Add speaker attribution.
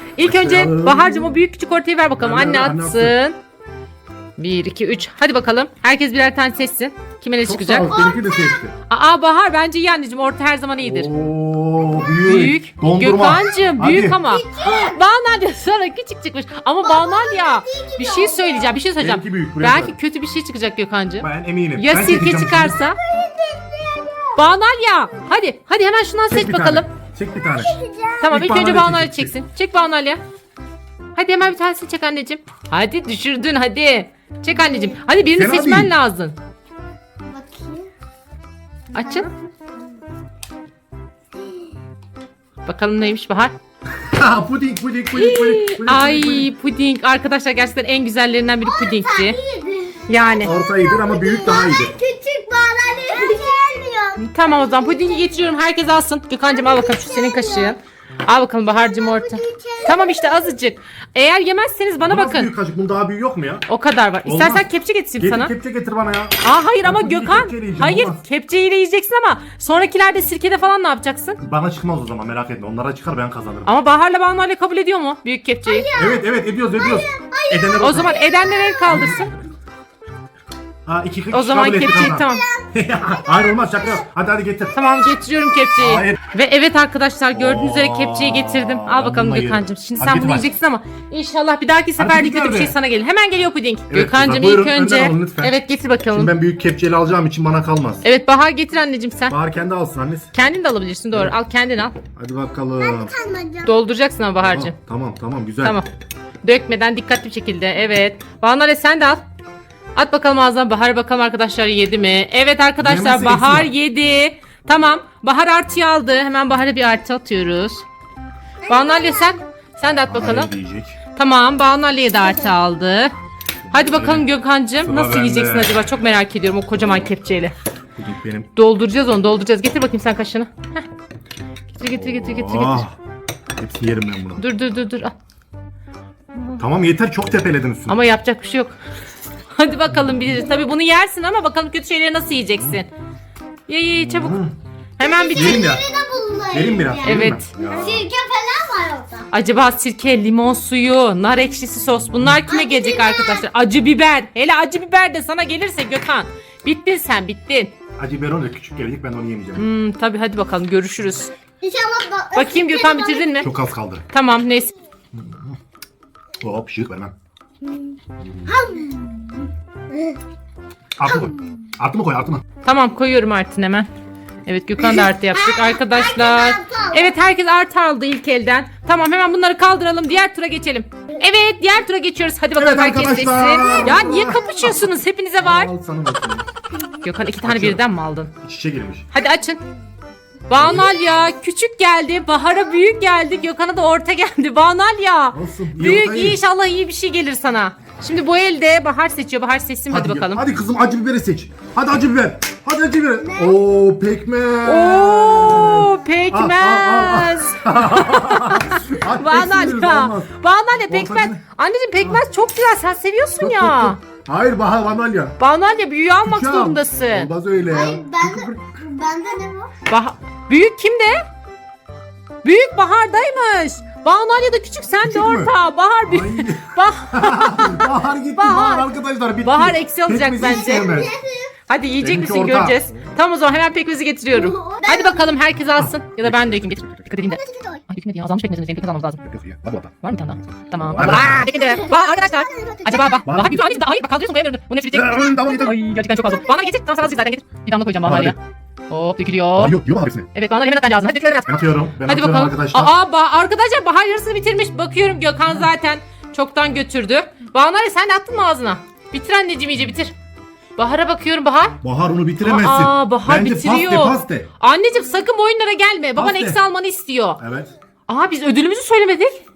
Speaker 1: İlk önce
Speaker 2: Başlayalım.
Speaker 1: Bahar'cığım o büyük küçük ortayı ver bakalım.
Speaker 2: Anne,
Speaker 1: Anne
Speaker 2: anne
Speaker 1: atsın. 1 2 3. Hadi bakalım. Herkes birer tane seçsin. Kime ne
Speaker 2: Çok
Speaker 1: çıkacak?
Speaker 2: sağ ol. Benimki de seçti.
Speaker 1: Aa Bahar bence iyi anneciğim. Orta her zaman iyidir.
Speaker 2: Oo büyük.
Speaker 1: Büyük.
Speaker 2: Dondurma.
Speaker 1: Gökhan'cığım
Speaker 2: Hadi.
Speaker 1: büyük ama. Banu Ali sana küçük çıkmış. Ama Banu Ali ya bir şey söyleyeceğim. Bir şey söyleyeceğim.
Speaker 2: Benimki büyük, buraya
Speaker 1: Belki
Speaker 2: koy.
Speaker 1: kötü bir şey çıkacak Gökhan'cığım.
Speaker 2: Ben eminim.
Speaker 1: Ya
Speaker 2: Ben
Speaker 1: sirke
Speaker 2: seçeceğim
Speaker 1: çıkarsa? Banu Ali ya. Hadi hadi hemen şundan
Speaker 2: şimdi.
Speaker 1: seç
Speaker 2: Çek bir
Speaker 1: bakalım.
Speaker 2: Tane. Çek bir tane.
Speaker 1: Tamam
Speaker 2: İlk
Speaker 1: ilk önce
Speaker 2: çekecek.
Speaker 1: çeksin. Çek Banu Ali. Hadi hemen bir tanesini çek anneciğim. Hadi düşürdün hadi. Çek anneciğim. Hadi birini
Speaker 2: Fena
Speaker 1: seçmen
Speaker 2: değil.
Speaker 1: lazım.
Speaker 3: Bakayım.
Speaker 1: Açın. Bakalım neymiş Bahar.
Speaker 2: Ha, puding, puding, puding, puding, puding,
Speaker 1: Ay
Speaker 2: puding.
Speaker 1: Arkadaşlar gerçekten en güzellerinden biri pudingti. Yani.
Speaker 2: Orta iyidir ama büyük daha iyidir.
Speaker 3: Küçük bağları gelmiyor.
Speaker 1: Tamam o zaman pudingi getiriyorum. Herkes alsın. Gökhan'cığım al bakalım şu senin kaşığın. Al bakalım Bahar'cığım orta. Tamam işte azıcık. Eğer yemezseniz bana
Speaker 2: Bu nasıl
Speaker 1: bakın.
Speaker 2: Büyük kaşık. Bunun daha büyüğü yok mu ya?
Speaker 1: O kadar var. İstersen
Speaker 2: Olmaz.
Speaker 1: kepçe getireyim
Speaker 2: Getir
Speaker 1: sana.
Speaker 2: kepçe getir bana ya.
Speaker 1: Aa hayır ama
Speaker 2: Ben
Speaker 1: Gökhan.
Speaker 2: kepçeyle yiyeceğim,
Speaker 1: Hayır
Speaker 2: olmaz.
Speaker 1: kepçeyle yiyeceksin ama sonrakilerde sirkede falan ne yapacaksın?
Speaker 2: Bana çıkmaz o zaman merak etme. Onlara çıkar ben kazanırım.
Speaker 1: Ama Bahar'la Banu Ali kabul ediyor mu büyük kepçeyi?
Speaker 2: Evet evet ediyoruz ediyoruz. Edenler
Speaker 1: O
Speaker 2: olsun.
Speaker 1: zaman edenler el kaldırsın.
Speaker 2: Ha, iki, iki
Speaker 1: O zaman
Speaker 2: kabul ettik
Speaker 1: kepçeyi
Speaker 2: ama.
Speaker 1: tamam.
Speaker 2: Hayır olmaz şaka yok. Hadi hadi getir.
Speaker 1: Tamam getiriyorum kepçeyi.
Speaker 2: Hayır.
Speaker 1: Ve evet arkadaşlar gördüğünüz üzere kepçeyi getirdim. Al bakalım
Speaker 2: bununla
Speaker 1: Gökhan'cığım. Şimdi
Speaker 2: Hadi
Speaker 1: sen
Speaker 2: getir
Speaker 1: bunu
Speaker 2: hadi.
Speaker 1: yiyeceksin ama inşallah bir dahaki seferde
Speaker 2: puding
Speaker 1: kötü bir şey sana gelir. Hemen geliyor puding.
Speaker 2: Evet,
Speaker 1: Gökhan'cığım
Speaker 2: buyurun,
Speaker 1: ilk
Speaker 2: önden
Speaker 1: önce.
Speaker 2: alın lütfen.
Speaker 1: Evet getir bakalım.
Speaker 2: Şimdi ben büyük kepçeyle alacağım için bana kalmaz.
Speaker 1: Evet Bahar getir anneciğim sen.
Speaker 2: Bahar kendi alsın annesi.
Speaker 1: Kendin de alabilirsin doğru. Al kendin al.
Speaker 2: Hadi bakalım.
Speaker 3: Kalmayacağım.
Speaker 1: Dolduracaksın ama Bahar'cığım.
Speaker 2: Tamam tamam, tamam güzel.
Speaker 1: Tamam. Dökmeden dikkatli bir şekilde. Evet. Banale sen de al. At bakalım ağzına. Bahar bakalım arkadaşlar yedi mi? Evet arkadaşlar
Speaker 2: Yemezse
Speaker 1: Bahar
Speaker 2: eksi
Speaker 1: yedi. Tamam. Bahar artıyı aldı. Hemen Bahar'a bir artı atıyoruz. Banale sen. Sen de at bakalım. Tamam. Banale'ye de artı aldı. Hadi bakalım Gökhan'cığım.
Speaker 2: Sıra
Speaker 1: Nasıl
Speaker 2: bende.
Speaker 1: yiyeceksin acaba? Çok merak ediyorum o kocaman kepçeyle.
Speaker 2: Benim.
Speaker 1: Dolduracağız onu dolduracağız. Getir bakayım sen kaşını. Heh. Getir getir getir getir getir.
Speaker 2: Ah, Hepsini yerim ben bunu.
Speaker 1: Dur dur dur dur. Al.
Speaker 2: Tamam yeter çok tepeledin üstüne.
Speaker 1: Ama yapacak bir şey yok. Hadi bakalım bir. Tabii bunu yersin ama bakalım kötü şeyleri nasıl yiyeceksin. Ye ye çabuk. Hemen bitir.
Speaker 2: Yerim ya. Yerim biraz. yerim
Speaker 1: Evet.
Speaker 2: ben. Ya.
Speaker 3: Sirke falan var orada.
Speaker 1: Acaba sirke, limon suyu, nar ekşisi sos bunlar kime gelecek arkadaşlar? Acı biber. Hele acı biber de sana gelirse Gökhan. Bittin sen bittin.
Speaker 2: Acı biber olunca küçük gelecek ben onu yemeyeceğim.
Speaker 1: Hmm, tabii hadi bakalım görüşürüz.
Speaker 3: İnşallah bak.
Speaker 1: Bakayım Gökhan bitirdin mi?
Speaker 2: Çok az kaldı.
Speaker 1: Tamam neyse.
Speaker 2: Hop şık vermem. Artı koy. Artı mı koy artı mı?
Speaker 1: Tamam koyuyorum artın hemen. Evet Gökhan da artı yaptık arkadaşlar. Evet herkes artı aldı ilk elden. Tamam hemen bunları kaldıralım diğer tura geçelim. Evet diğer tura geçiyoruz. Hadi bakalım
Speaker 2: Evet
Speaker 1: herkes seçsin.
Speaker 2: arkadaşlar.
Speaker 1: Ya niye kapışıyorsunuz? Hepinize var.
Speaker 2: Al sana bakayım.
Speaker 1: Gökhan iki tane
Speaker 2: Açıyorum.
Speaker 1: birden mi aldın?
Speaker 2: İç içe girmiş.
Speaker 1: Hadi açın. Banal ya küçük geldi. Bahar'a büyük geldi. Gökhan'a da orta geldi. Banal ya.
Speaker 2: Olsun, iyi
Speaker 1: büyük iyi inşallah iyi bir şey gelir sana. Şimdi bu elde Bahar seçiyor. Bahar seçsin hadi,
Speaker 2: gel.
Speaker 1: bakalım.
Speaker 2: Hadi kızım acı biberi seç. Hadi acı biber. Hadi acı biber. Oo pekmez.
Speaker 1: Oo pekmez.
Speaker 2: Hadi
Speaker 1: Banal
Speaker 2: pekmez
Speaker 1: ya.
Speaker 2: olmaz.
Speaker 1: Banal ya pekmez. Anneciğim pekmez çok güzel. Sen seviyorsun ya.
Speaker 2: Hayır Bahar vanalya.
Speaker 1: Banal ya büyüğü almak
Speaker 2: al.
Speaker 1: zorundasın.
Speaker 2: Olmaz öyle ya.
Speaker 3: Hayır bende, bende ne var?
Speaker 1: Bah büyük kimde? Büyük Bahar'daymış. Banal ya da küçük sen de
Speaker 2: Küçük mü?
Speaker 1: orta. Bahar büyük.
Speaker 2: Ay.
Speaker 1: Bah
Speaker 2: Bahar gitti.
Speaker 1: Bahar.
Speaker 2: Bahar, arkadaşlar bitti.
Speaker 1: Bahar eksi alacak
Speaker 2: Pekmezi
Speaker 1: bence. Hadi yiyecek
Speaker 2: Benimki
Speaker 1: misin
Speaker 2: orta.
Speaker 1: göreceğiz. Tamam o zaman hemen pekmezi getiriyorum. Hadi bakalım herkes alsın. Ya da ben de dökeyim getir. Dikkat edeyim de. Ay dökmedi ya azalmış pekmezimiz. Benim pekmez almamız lazım.
Speaker 2: Yok, yok, ya. Hadi bakalım.
Speaker 1: Var mı bir tane daha? Tamam.
Speaker 2: Var.
Speaker 1: Aa döküldü. Bak arkadaşlar. Acaba bak.
Speaker 2: Var.
Speaker 1: Bahar bir tane Hayır bak kaldırıyorsun koyamıyorum. Bu nefret edecek.
Speaker 2: Ee, Tamam yeter.
Speaker 1: Ay gerçekten çok fazla. Bana getir. Tamam sana azıcık zaten getir. Bir damla koyacağım bana
Speaker 2: Hadi.
Speaker 1: ya. Hop dökülüyor.
Speaker 2: Bahar yok mu hepsini?
Speaker 1: Evet bana hemen at bence ağzına. Hadi biraz.
Speaker 2: Ben atıyorum. Ben
Speaker 1: Hadi
Speaker 2: atıyorum
Speaker 1: bakalım.
Speaker 2: arkadaşlar.
Speaker 1: Aa bah arkadaşlar Bahar yarısını bitirmiş. Bakıyorum Gökhan zaten çoktan götürdü. Ali sen de attın mı ağzına? Bitir anneciğim iyice bitir. Bahar'a bakıyorum Bahar.
Speaker 2: Bahar onu bitiremezsin.
Speaker 1: Aa Bahar
Speaker 2: Bence
Speaker 1: bitiriyor.
Speaker 2: paste paste.
Speaker 1: Anneciğim sakın bu oyunlara gelme. Baban
Speaker 2: Paste.
Speaker 1: eksi almanı istiyor.
Speaker 2: Evet.
Speaker 1: Aa biz ödülümüzü söylemedik.